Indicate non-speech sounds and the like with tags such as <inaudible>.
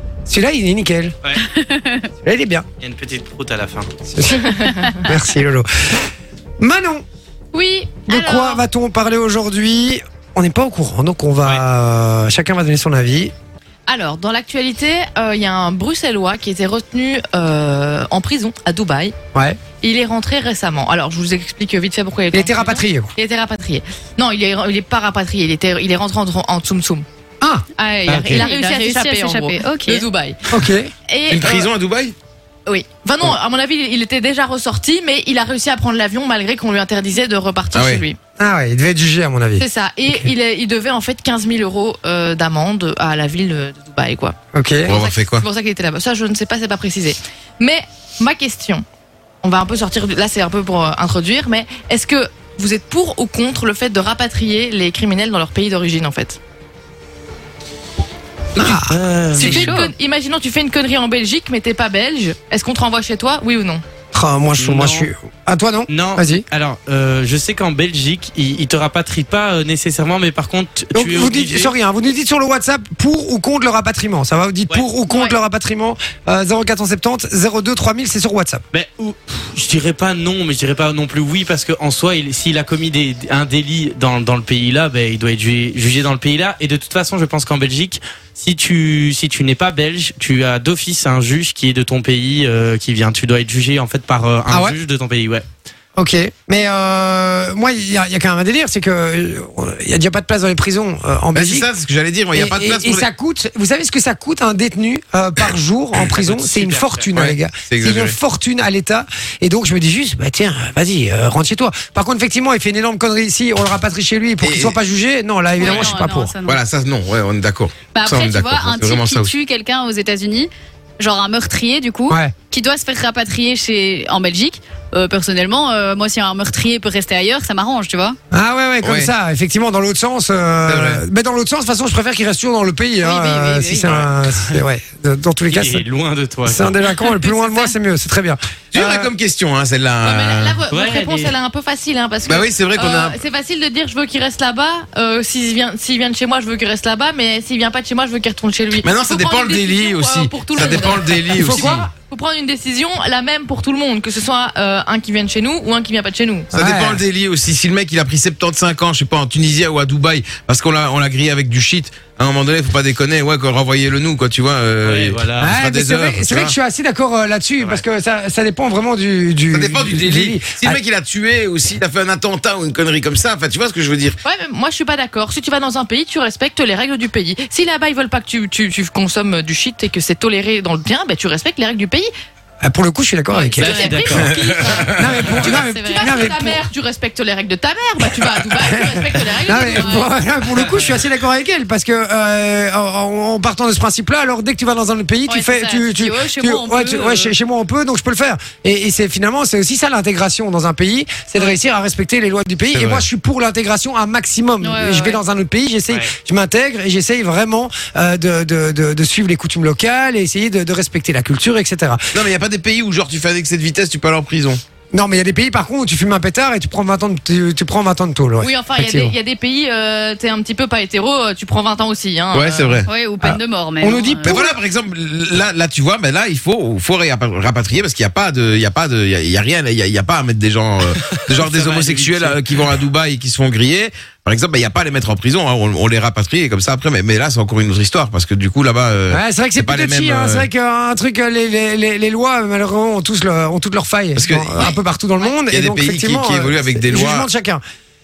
Celui-là, il est nickel. Ouais. Celui-là, <laughs> il est bien. Il y a une petite proute à la fin. Merci, Lolo. Manon, Oui. de alors, quoi va-t-on parler aujourd'hui On n'est pas au courant, donc on va. euh, Chacun va donner son avis. Alors, dans l'actualité, euh, il y a un Bruxellois qui était retenu euh, en prison à Dubaï. Ouais. Il est rentré récemment. Alors, je vous explique vite fait pourquoi il était. Il a été en prison. rapatrié. quoi. Il était rapatrié. Non, il est, il est pas rapatrié. Il était, il est rentré en, en Tsum Tsum. Ah, Ah, il, a, Ah, ok. il a Il réussi à s'échapper en gros. Ok. De Dubaï. ok. Et, Une euh, prison à Dubaï Oui. Enfin non, à mon avis, il il était déjà ressorti, mais il a réussi à prendre l'avion malgré qu'on lui interdisait de repartir Ah chez ouais. lui. Ah ouais, il devait être jugé, à mon avis. C'est ça. Et Ok. il, est- il devait en fait 15 000 euros euh, d'amende à la ville de Dubaï, quoi. Ok. Pour avoir ça- fait quoi C'est pour ça qu'il était là-bas. Ça, je ne sais pas, c'est pas précisé. Mais ma question, on va un peu sortir. du- Là, c'est un peu pour euh, introduire, mais est-ce que vous êtes pour ou contre le fait de rapatrier les criminels dans leur pays d'origine, en fait Ah, Tu fais chaud. une con- Imaginons, tu fais une connerie en Belgique, mais t'es pas belge. Est-ce qu'on te renvoie chez toi, oui ou non Ah, moi, je, moi, je suis. À toi, non Non. Vas-y. Alors, euh, je sais qu'en Belgique, ils, ils te rapatrient pas euh, nécessairement, mais par contre, tu Donc es vous obligé- dites sur rien, vous nous dites sur le WhatsApp pour ou contre le rapatriement. Ça va, vous dites Ouais. pour ou contre Ouais. le rapatriement euh, 0470 02 3000, c'est sur WhatsApp. Ben, ou- pff, je dirais pas non, mais je dirais pas non plus oui, parce que en soi, il- s'il a commis des, un délit dans, dans le pays là, ben, il doit être ju- jugé dans le pays là. Et de toute façon, je pense qu'en Belgique, si tu, si tu n'es pas belge, tu as d'office un juge qui est de ton pays, euh, qui vient. Tu dois être jugé en fait par euh, un Ah ouais juge de ton pays, ouais. Ok, mais euh, moi, il y, a il y a quand même un délire, c'est que euh, il y a déjà pas de place dans les prisons euh, en Bah, C'est Belgique. ça, c'est ce que j'allais dire. Il n'y a Et- pas de et- place et pour les- ça coûte, vous savez ce que ça coûte un détenu euh, <coughs> par jour Ah, en prison coûte C'est une super fortune, cher. hein, les gars. C'est C'est une exagéré. fortune à l'État. Et donc, je me dis juste, bah tiens, vas-y, euh, rentre chez toi. Par contre, effectivement, il fait une énorme connerie ici, on le rapatrie chez lui pour qu'il Et- soit pas jugé. Non, là, évidemment, Ouais, je suis non, pas non, pour. ça, non. Voilà, ça, non, ouais, on est d'accord. Bah Ça, on est après, tu d'accord, vois, c'est un vraiment type qui ça aussi. tue quelqu'un aux États-Unis, genre un meurtrier du coup, Ouais. qui doit se faire rapatrier chez en Belgique. euh, personnellement, euh, moi, si un meurtrier peut rester ailleurs, ça m'arrange, tu vois. Ah ouais, ouais, comme Ouais. ça, effectivement, dans l'autre sens. euh, C'est vrai. mais dans l'autre sens, de toute façon, je préfère qu'il reste toujours dans le pays. hein, oui, oui, euh, oui, si oui. c'est un- si- ouais, de- dans tous les cas, Il est c'est loin de toi. c'est un quoi. délinquant. Le plus loin de moi, c'est mieux. C'est très bien. Dur Euh, là comme question, hein, Ouais, mais là, celle-là. là, vo- ouais, votre réponse, mais- elle est un peu facile, hein, parce que. Bah oui, c'est vrai qu'on a. euh, C'est facile de dire je veux qu'il reste là-bas. Euh, s'il vient, s'il vient de chez moi, je veux qu'il reste là-bas. Mais s'il vient pas de chez moi, je veux qu'il retourne chez lui. Maintenant, ça Faut dépend prendre le une délit décision pour, euh, aussi. pour tout le Ça monde. dépend le délit Il faut aussi. quoi Faut prendre une décision la même pour tout le monde, que ce soit euh, un qui vient de chez nous ou un qui vient pas de chez nous. Ça Ouais. dépend le délit aussi. Si le mec il a pris 75 ans, je sais pas, en Tunisie ou à Dubaï, parce qu'on l'a, on l'a grillé avec du shit, à un moment donné, faut pas déconner, ouais, quoi, renvoyez-le nous, quoi, tu vois. euh, Ouais, il- voilà. il Ouais, fera mais des c'est vrai, heures, tu c'est vrai vois. que je suis assez d'accord euh, là-dessus parce que ça, ça dépend vraiment du, du- Ça dépend du délit. Si Ah, le mec il a tué ou s'il a fait un attentat ou une connerie comme ça, enfin, tu vois ce que je veux dire. Ouais, mais moi je suis pas d'accord. Si tu vas dans un pays, tu respectes les règles du pays. Si là-bas ils veulent pas que tu, tu, tu consommes du shit et que c'est toléré dans le bien, ben tu respectes les règles du pays. ah, pour le coup, je suis d'accord avec Tu elle. là, t'es pris d'accord. pour qui, ça Non, mais pour- non, mais- c'est vrai. Tu vas non, mais chez ta pour- mère, tu respectes les règles de ta mère. Bah tu vas à Dubaï, tu respectes les règles. non, de mais <laughs> ta mère. pour, pour le coup, je suis assez d'accord avec elle parce que euh, en, en partant de ce principe-là, alors dès que tu vas dans un autre pays, tu Ouais, fais, c'est ça. tu, Tu tu- dis, ouais, chez tu- moi, on ouais, peut, tu- ouais, euh. chez, chez moi on peut, donc je peux le faire. Et, et c'est finalement, c'est aussi ça l'intégration dans un pays, c'est de réussir à respecter les lois du pays. Et C'est vrai. moi, je suis pour l'intégration un maximum. Ouais, ouais, je vais ouais. dans un autre pays, j'essaye, Ouais. je m'intègre et j'essaye vraiment euh, de, de, de, de suivre les coutumes locales et essayer de, de respecter la culture, etc. Non, mais il y a pas des pays où genre tu fais avec cette vitesse, tu peux aller en prison. Non, mais il y a des pays par contre où tu fumes un pétard et tu prends 20 ans de, tu, tu prends 20 ans de tôle. ouais. Oui, enfin, il y a des- il y, a des pays, euh, t'es un petit peu pas hétéro, euh, tu prends 20 ans aussi. Hein, Ouais, c'est vrai. Ouais, ou peine de mort, même. on nous dit hein. Mais voilà, par exemple, là, là, tu vois, mais là, il faut, faut réapa- rapatrier parce qu'il n'y a pas de, il y a pas de, il y a- il y, a rien, il y a, il y a pas à mettre des gens, euh, <laughs> de genre des va, homosexuels les victimes. euh, qui vont à Dubaï et qui se font griller. Par exemple, ben, il n'y a pas à les mettre en prison, hein, on, on les rapatrie et comme ça après. Mais, mais là, c'est encore une autre histoire parce que du coup, là-bas, euh, Ouais, c'est vrai que c'est c'est pas plus les touchy, mêmes, hein. euh, c'est vrai qu'un truc, euh, les, les, les, les lois, malheureusement, ont, tous leur- ont toutes leurs failles. Parce que dans- un peu partout dans le monde. il y a et des donc, pays qui- effectivement, qui euh, évoluent avec c'est des le lois. jugement de chacun.